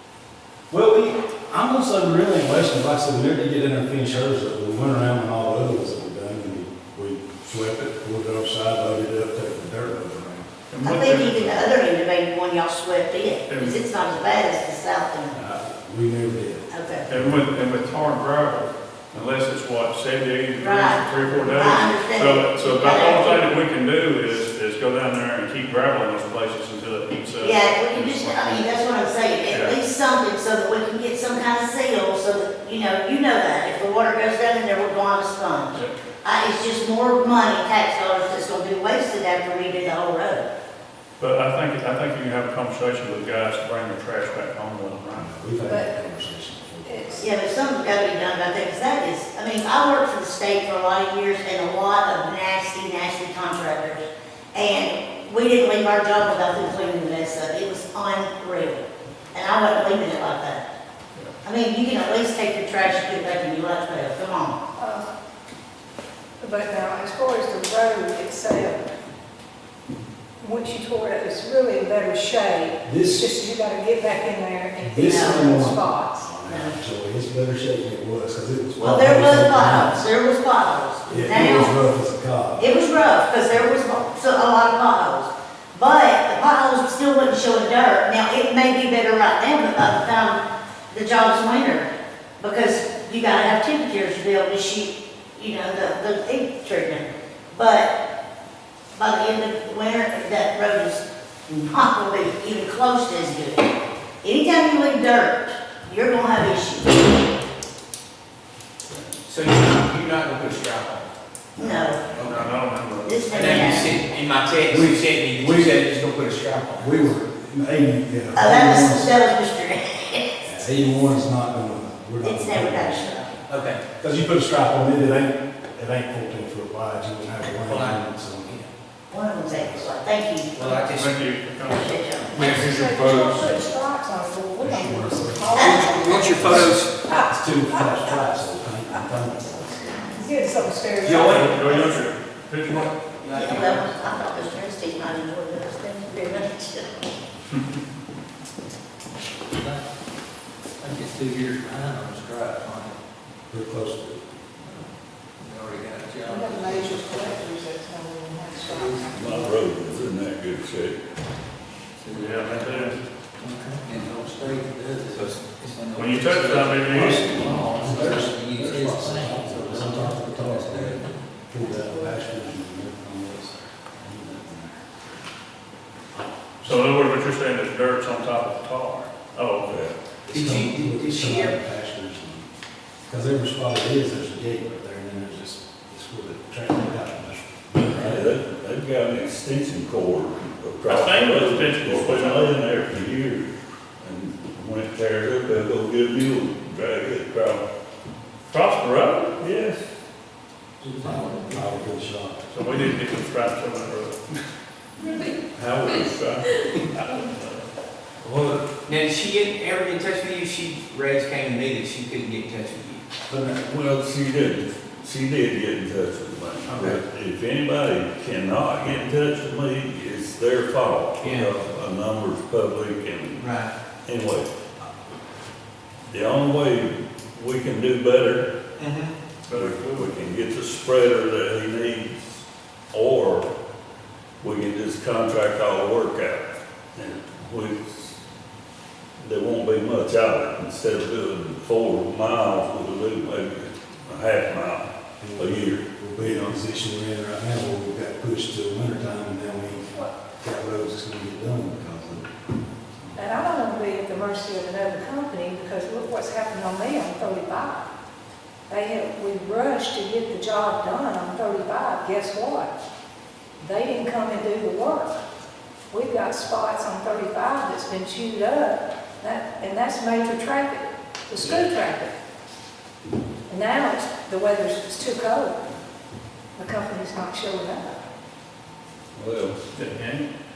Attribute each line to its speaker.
Speaker 1: Well, we, I'm gonna say we really ain't wasting, like I said, we never did get in there and finish hers, up. we went around and all the other ones that we done, and we, we swept it, pulled it upside, loaded it up, took the dirt over around.
Speaker 2: And
Speaker 3: I
Speaker 2: one
Speaker 3: think
Speaker 2: thing,
Speaker 3: even the other end, maybe one y'all swept in, because it's not as bad as the south end.
Speaker 1: Uh, We never did.
Speaker 3: Okay.
Speaker 2: and with, and with tar and gravel, unless it's what, seventy, eighty degrees
Speaker 3: Right.
Speaker 2: for three, or four days.
Speaker 3: I understand.
Speaker 2: So, so about the only thing that we can do is, is go down there and keep gravel in those places until it heats up.
Speaker 3: Yeah, well, you just, I mean, that's what I'm saying,
Speaker 2: Yeah.
Speaker 3: at least something so that we can get some kind of seal, so that, you know, you know that. If the water goes down in there, we're going to sponge.
Speaker 2: Yeah.
Speaker 3: I, Uh, it's just more money, tax dollars that's gonna be wasted after we do the whole road.
Speaker 2: But I think, I think you can have a conversation with guys to bring their trash back home with them, right?
Speaker 1: Uh, We've had that conversation before.
Speaker 4: it's,
Speaker 3: Yeah, but something's gotta be done about that, because that is, I mean, I worked for the state for a lot of years and a lot of nasty, nasty contractors. And we didn't leave our job without them cleaning the mess up. It was unreal. And I wasn't leaving it like that. I mean, you can at least take your trash and put it back in your lunch pail, come on.
Speaker 4: uh, but now, as far as the road itself, once you tore it, it's really in better shape.
Speaker 1: This,
Speaker 4: It's just you gotta get back in there and
Speaker 1: this
Speaker 4: fix
Speaker 3: Yeah.
Speaker 4: all
Speaker 1: one,
Speaker 4: the
Speaker 1: so
Speaker 4: spots.
Speaker 1: oh, it's better shape than it was, cause it was.
Speaker 3: Well, there was potholes, there was potholes.
Speaker 1: Yeah, it was
Speaker 3: Now,
Speaker 1: rough as a cob.
Speaker 3: it was rough, because there was mo- so- a lot of potholes. But the potholes still wouldn't show the dirt. Now, it may be better right now, but by the time the job's winter, because you gotta have temperatures to be able to shoot, you know, the, the heat treatment. But by the end of winter, that road is not gonna be even close to as good. Anytime you leave dirt, you're gonna have issues.
Speaker 5: So you're not, you're not gonna put strap on?
Speaker 3: No,
Speaker 2: I don't know.
Speaker 3: this
Speaker 5: And
Speaker 3: thing
Speaker 5: then you
Speaker 3: has.
Speaker 5: said, in my text, you said, me-
Speaker 1: We-
Speaker 5: you said you're just gonna put a strap on.
Speaker 1: We were, eighty, yeah.
Speaker 3: Oh, that was, that was Mr.
Speaker 1: Eighty-one's not gonna, we're not.
Speaker 3: It's never got shut.
Speaker 5: Okay.
Speaker 1: Cause you put a strap on it, it ain't, it ain't fourteen foot wide, you wouldn't have to
Speaker 5: Well, I-
Speaker 1: run it, so.
Speaker 3: One of them's eight, so thank you.
Speaker 5: Well, I just.
Speaker 2: Thank you for coming.
Speaker 3: Appreciate y'all.
Speaker 4: Yes,
Speaker 5: your
Speaker 4: Put stripes on it, well, we don't want to see all
Speaker 5: What's your photos?
Speaker 1: It's two flat straps, so I think, I think.
Speaker 4: that. Get some stairs.
Speaker 5: Joey?
Speaker 2: Go use your picture book.
Speaker 3: Yeah, well, I thought Mr. Ernestine might enjoy this, thank you very much.
Speaker 6: I think it's two years behind on the strike plan.
Speaker 1: we're close to it.
Speaker 6: We already got a
Speaker 4: We
Speaker 6: job.
Speaker 4: have major collectors that's gonna have stripes.
Speaker 7: My road is in that good shape.
Speaker 2: Yeah, that's it.
Speaker 6: And don't stay with us.
Speaker 5: So it's-
Speaker 6: It's when the-
Speaker 2: When you touch that, maybe you-
Speaker 6: Oh, it's Thursday, you get his thing. So sometimes we talk today.
Speaker 1: pull that last one and work on this.
Speaker 2: So in other words, what you're saying is dirt's on top of the tar? Oh, okay.
Speaker 5: Did you- did- did she ever-
Speaker 1: Because every spot it is, there's a gate right there, and then there's this, this where the track went out. and
Speaker 7: Hey,
Speaker 1: there's-
Speaker 7: they- They've got an extension cord across.
Speaker 2: I think it was
Speaker 7: the road.
Speaker 2: extension cord.
Speaker 7: It's been laying there for years. And when it tears up, they'll go get a mule, and drag it across.
Speaker 2: Across the road?
Speaker 7: Yes.
Speaker 1: I was good shot.
Speaker 2: So we need to get some stripes on that road.
Speaker 7: How would it stop?
Speaker 2: I don't know.
Speaker 5: Well, now, did she get, ever get in touch with you? She, Reg came to me that she couldn't get in touch with you.
Speaker 1: But uh,
Speaker 7: Well, she did, she did get in touch with me.
Speaker 5: Okay.
Speaker 7: But If anybody cannot get in touch with me, it's their fault.
Speaker 5: Yeah.
Speaker 7: because A number's public and
Speaker 5: Right.
Speaker 7: Anyway, the only way we can do better,
Speaker 5: Mm-hmm.
Speaker 7: we we can get the spreader that he needs, or we can just contract all the work out. And we, there won't be much out of it, instead of doing four miles, we'll do maybe a half mile a year.
Speaker 1: we'll be in a position we're in right now where we've got pushed to winter time, and now we ain't got roads that's gonna get done because of.
Speaker 4: And I don't want to be at the mercy of another company, because look what's happened on me on thirty-five. They had, we rushed to get the job done on thirty-five, guess what? They didn't come and do the work. We've got spots on thirty-five that's been chewed up, that, and that's major traffic, the school traffic. And Now, it's, the weather's, it's too cold, the company's not showing up.
Speaker 7: Well,
Speaker 2: Didn't